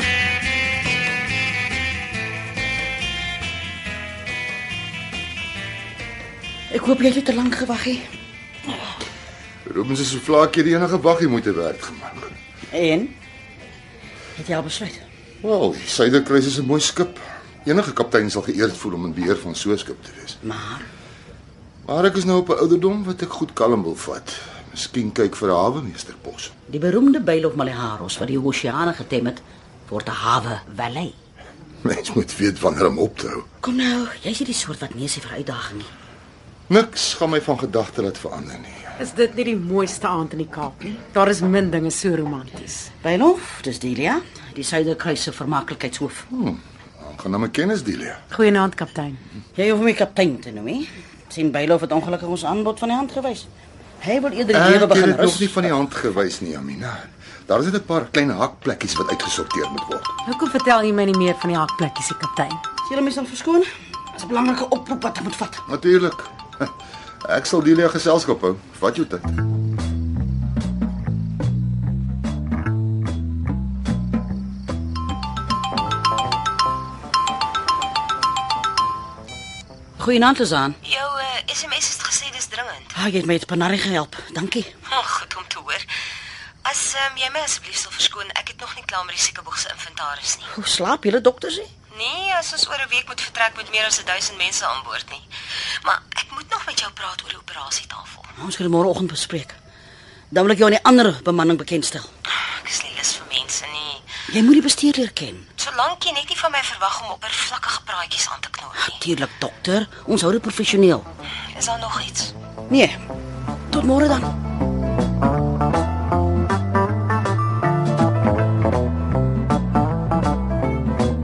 Ek hoop jy het nie te lank gewag nie. Rubens se souflaakie het enige baggie moeite werd gemaak. En het jy al besluit? Wel, die Suiderkruis is 'n mooi skip. Enige kaptein sal geëerd voel om in beheer van so 'n skip te wees. Maar Maar ek is nou op 'n ouderdom wat ek goed kalm wil vat. Miskien kyk vir 'n hawemeesterpos. die beroemde byl of Maliharos wat die oseane getem het, word 'n hawe vallei. Mens moet weet wanneer om op te hou. Kom nou, jy's nie die soort wat nee sê vir uitdaging nie. Niks gaan my van gedagte laat verander nie. Is dit nie die mooiste aand in die Kaap nie? Daar is min dinge so romanties. Bylof, dis Delia, die Suiderkruis se vermaaklikheidshoof. Hm, Aangename kennis, Delia. Goeienaand kaptein. Jy hoef my kaptein te noem, hè? Sien Bylof het ongelukkig ons aanbod van die hand gewys. Hy wil eerder die Ek lewe het begin dit Ah, nog rus. nie van die hand gewys nie, Amina. Daar is net 'n paar klein hakplekkies wat uitgesorteer moet word. Hoekom vertel jy my nie meer van die hakplekkies se kaptein? Sien jy my dan verskoon? Dis 'n belangrike oproep wat ek moet vat. Natuurlik. Ek sal Delia geselskap hou. Vat jou tyd. Goeienaand Susan. Jou uh, SMS het gesê dis dringend. Ah, jy het my met Panari gehelp. Dankie. Oh, goed om te hoor. As um, jy my asseblief sal verskoon, ek het nog nie klaar met die siekeboek se inventaris nie. Hoe slaap julle dokters hè? Nee, as ons oor 'n week moet vertrek met meer as 1000 mense aan boord nie. Maar ek moet nog met jou praat oor die operasietafel. Ons gaan dit môreoggend bespreek. Dan wil ek jou aan die ander bemanning bekendstel. Ek is nie lus vir mense nie. Jy moet die bestuurder ken. Solank jy net nie van my verwag om oppervlakkige praatjies aan te knoop nie. Natuurlik, dokter. Ons hou dit professioneel. Is daar nog iets? Nee. Tot môre dan.